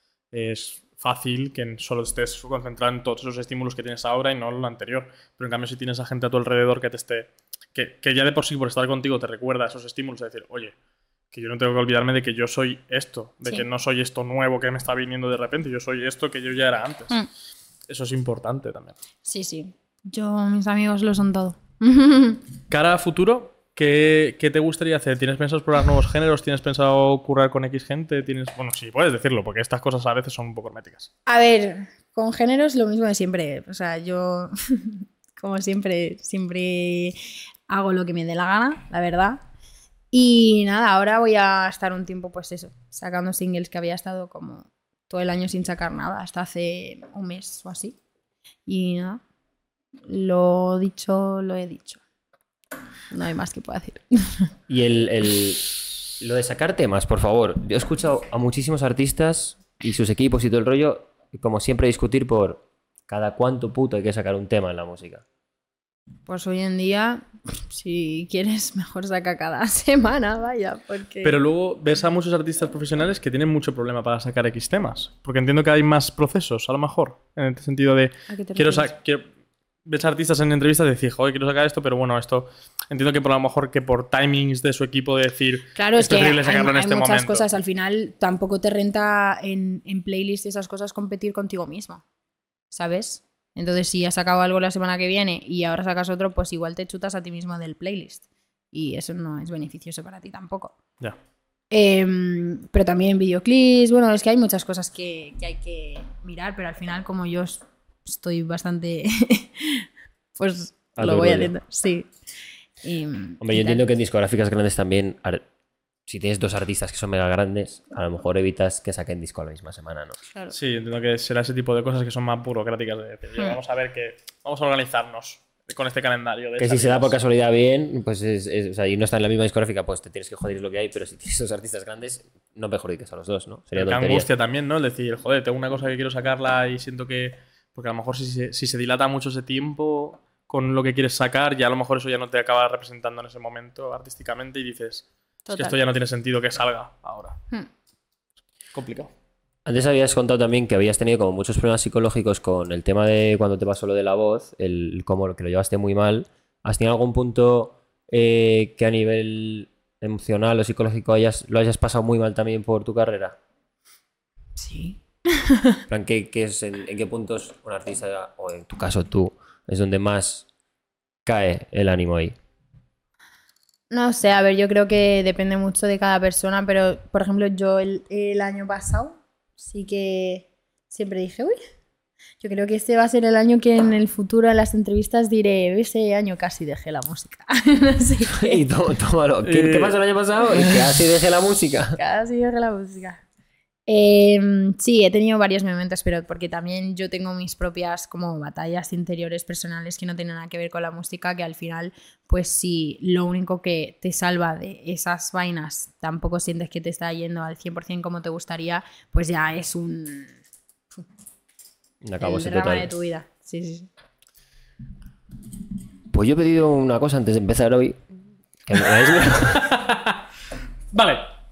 es fácil que en- solo estés concentrado en todos esos estímulos que tienes ahora y no en lo anterior. Pero en cambio, si tienes a gente a tu alrededor que te esté. que, que ya de por sí, por estar contigo, te recuerda esos estímulos, es decir, oye, que yo no tengo que olvidarme de que yo soy esto, de Sí. que no soy esto nuevo que me está viniendo de repente, yo soy esto que yo ya era antes. Mm. Eso es importante también. Sí, sí. Yo, mis amigos lo son todo. Cara a futuro, ¿qué, qué te gustaría hacer? ¿Tienes pensado explorar nuevos géneros? ¿Tienes pensado currar con X gente? ¿Tienes... Bueno, sí, puedes decirlo, porque estas cosas a veces son un poco herméticas. A ver, con géneros lo mismo de siempre. O sea, yo, como siempre, siempre hago lo que me dé la gana, la verdad. Y nada, ahora voy a estar un tiempo, pues eso, sacando singles que había estado como todo el año sin sacar nada, hasta hace un mes o así. Y nada, lo dicho, lo he dicho. No hay más que pueda decir. Y el, el- lo de sacar temas, por favor. Yo he escuchado a muchísimos artistas y sus equipos y todo el rollo, y como siempre, discutir por cada cuánto puto hay que sacar un tema en la música. Pues hoy en día, si quieres, mejor saca cada semana, vaya, porque... Pero luego ves a muchos artistas profesionales que tienen mucho problema para sacar X temas, porque entiendo que hay más procesos, a lo mejor, en el sentido de... ¿A qué te quiero, refieres? sa- quiero- ves artistas en entrevistas y decir, joder, quiero sacar esto, pero bueno, esto entiendo que por lo mejor que por timings de su equipo de decir, Claro, es es que hay, terrible sacarlo en hay este muchas momento. cosas. Al final tampoco te renta en, en playlist y esas cosas competir contigo mismo, ¿sabes? Entonces, si has sacado algo la semana que viene y ahora sacas otro, pues igual te chutas a ti mismo del playlist. Y eso no es beneficioso para ti tampoco. Ya. Em, pero también videoclips, bueno, es que hay muchas cosas que, que hay que mirar, pero al final como yo s- estoy bastante... pues A lo tu voy rollo. haciendo, sí. Em, Hombre, y yo tal. entiendo que en discográficas grandes también, ar- si tienes dos artistas que son mega grandes, a lo mejor evitas que saquen disco a la misma semana, ¿no? Claro. Sí, entiendo que será ese tipo de cosas que son más burocráticas de decir, Hmm. vamos a ver que vamos a organizarnos con este calendario. De Que si se da salidas". por casualidad bien, pues es, es- o sea, y no está en la misma discográfica, pues te tienes que joder lo que hay, pero si tienes dos artistas grandes, no perjudiques a los dos, ¿no? Sería Pero Qué tontería. angustia también, ¿no? El decir, joder, tengo una cosa que quiero sacarla y siento que. Porque a lo mejor si se, si se dilata mucho ese tiempo con lo que quieres sacar, ya a lo mejor eso ya no te acaba representando en ese momento artísticamente y dices, es que Total. esto ya no tiene sentido que salga ahora. Hmm. Complicado. Antes habías contado también que habías tenido como muchos problemas psicológicos con el tema de cuando te pasó lo de la voz, el cómo lo- que lo llevaste muy mal. ¿Has tenido algún punto eh, que a nivel emocional o psicológico hayas, lo hayas pasado muy mal también por tu carrera? Sí. En plan, ¿qué- qué es- en, en qué puntos un artista, o en tu caso tú, es donde más cae el ánimo ahí? No sé, a ver, yo creo que depende mucho de cada persona, pero por ejemplo, yo el, el año pasado sí que siempre dije, uy, yo creo que este va a ser el año que en el futuro en las entrevistas diré, ese año casi dejé la música. Así que Y tó- tómalo. ¿Qué, Eh. Eh, qué pasó el año pasado? Y que así dejé la música. casi dejé la música. Em, sí, he tenido varios momentos, pero porque también yo tengo mis propias como batallas interiores personales que no tienen nada que ver con la música, que al final pues si lo único que te salva de esas vainas tampoco sientes que te está yendo al 100% como te gustaría, pues ya es un Acabó el drama de tu vida. Sí, sí, sí. Pues yo he pedido una cosa antes de empezar hoy. que me la habéis- Vale.